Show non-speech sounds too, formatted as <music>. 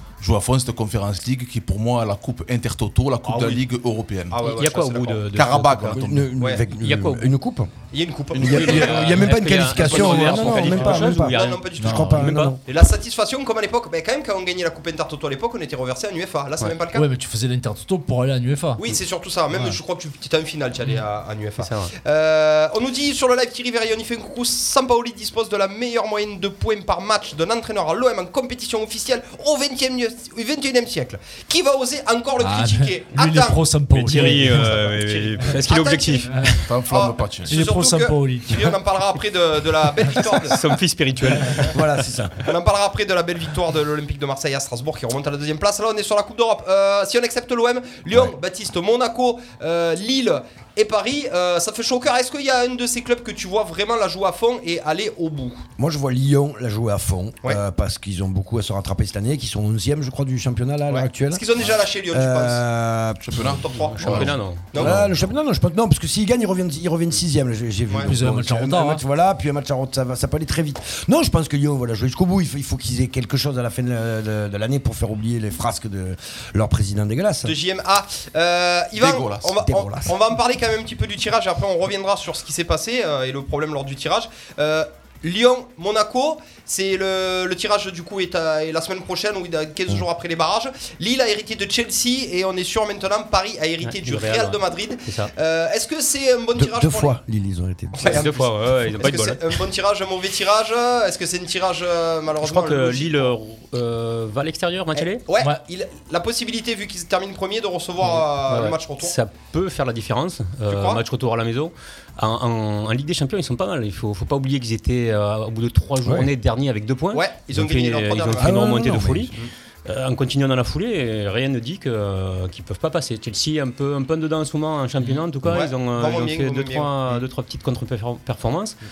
jouer à fond cette Conférence League qui est pour moi la coupe Intertoto, la coupe Ah de la oui. Ligue européenne. Ah ouais, Il y ouais, a quoi je au suis bout d'accord. de. de- Carabac, on a Une, tombé. une- Ouais. avec Il y a quoi au une, bout coupe Il y a une coupe. euh, Il y a- il y a- il y a même pas Est-ce une qu'il y a un- qualification, hein. est-ce qu'on non, non, qualifie même pour pas, quelque même chose ou il y a Non, rien non, pas du tout. Je crois pas. même non, pas. non. Et la satisfaction, comme à l'époque, bah, quand même, quand on gagnait la Coupe Intertoto à l'époque, on était reversé en UEFA. Là, c'est même pas le cas. Ouais, mais tu faisais l'intertoto pour aller à l'UEFA. Oui, c'est surtout ça. Même, Ouais. je crois que tu étais en finale, tu allais à- en UEFA. ça, ouais. Euh, on nous dit sur le live Thierry Verrion, il fait un coucou. Sampaoli dispose de la meilleure moyenne de points par match d'un entraîneur à l'OM en compétition officielle au 20e, au 21e siècle. Qui va oser encore le Ah, <laughs> critiquer <laughs> lui, il est pro Mais Sampaoli. Thierry, euh, est-ce qu'il est Attends, objectif T'enflammes Ah. pas, Thierry. Il est pro Surtout que- Sampaoli. Thierry, on en parlera après de, de la belle victoire. de- Son fils spirituel. hein. Voilà, c'est ça. On en parlera après de la belle victoire de l'Olympique de Marseille à Strasbourg qui remonte à la deuxième place. Là, on est sur la Coupe d'Europe. Euh, si on accepte l'OM, Lyon, Baptiste, Monaco, euh, Lille et Paris, euh, ça fait chaud au cœur. Est-ce qu'il y a un de ces clubs que tu vois vraiment la jouer à fond et aller au bout Moi, je vois Lyon la jouer à fond Ouais. euh, parce qu'ils ont beaucoup à se rattraper cette année, qu'ils sont 11e, je crois, du championnat là, à l'heure actuelle. Est-ce qu'ils ont déjà lâché Lyon, Euh, tu penses Top 3 Championnat, non. Non, voilà, Euh, le championnat, non, je pense non, parce que s'ils gagnent, ils reviennent, ils reviennent sixième. J'ai j'ai vu. Ouais. Puis un Donc, match en un retard, match, hein. Voilà, puis un match en retard, ça, va- ça peut aller très vite. Non, je pense que Lyon, voilà, jouer jusqu'au bout. Il faut, il faut qu'ils aient quelque chose à la fin de, de- de l'année pour faire oublier les frasques de leur président dégueulasse. de JMA. Euh, Yvan, Dégueulasse, on va, on, dégueulasse. on va en parler quand même un petit peu du tirage. Après, on reviendra sur ce qui s'est passé euh, et le problème lors du tirage. Euh, Lyon, Monaco, c'est le, le tirage du coup est, à- est la semaine prochaine ou il y a 15 jours après les barrages. Lille a hérité de Chelsea et on est sûr maintenant Paris a hérité Ouais, du du Real, Real, de ouais. Madrid. C'est ça. Euh, Est-ce que c'est un bon Deux, tirage deux pour fois, Lille, ils ont été. les- Ouais, Deux fois, ouais, ouais, ils ont pas Est-ce eu de que bol. hein. c'est un bon tirage, un mauvais tirage Est-ce que c'est un tirage euh, Je malheureusement crois que logique Lille hein. euh, euh, va à l'extérieur, Eh, match aller Ouais, Ouais. il- la possibilité vu qu'ils terminent premier de recevoir euh, Ouais, le ouais. match retour. Ça peut faire la différence. euh, crois match retour à la maison. En, en- en Ligue des Champions, ils sont pas mal. Il faut, faut pas oublier qu'ils étaient euh, au bout de trois journées derniers avec deux points. Ouais, ils ont fait gagné une- leur Ils première ont match. fait Ah une non, non, remontée non, de mais- folie. Euh, en continuant dans la foulée, rien ne dit que, euh, qu'ils peuvent pas passer. Chelsea, un peu, un peu en dedans en ce moment en championnat, en tout cas, Ouais, ils ont, euh, vraiment ils ont bien, fait vraiment deux bien. trois, deux, trois petites contre-performances.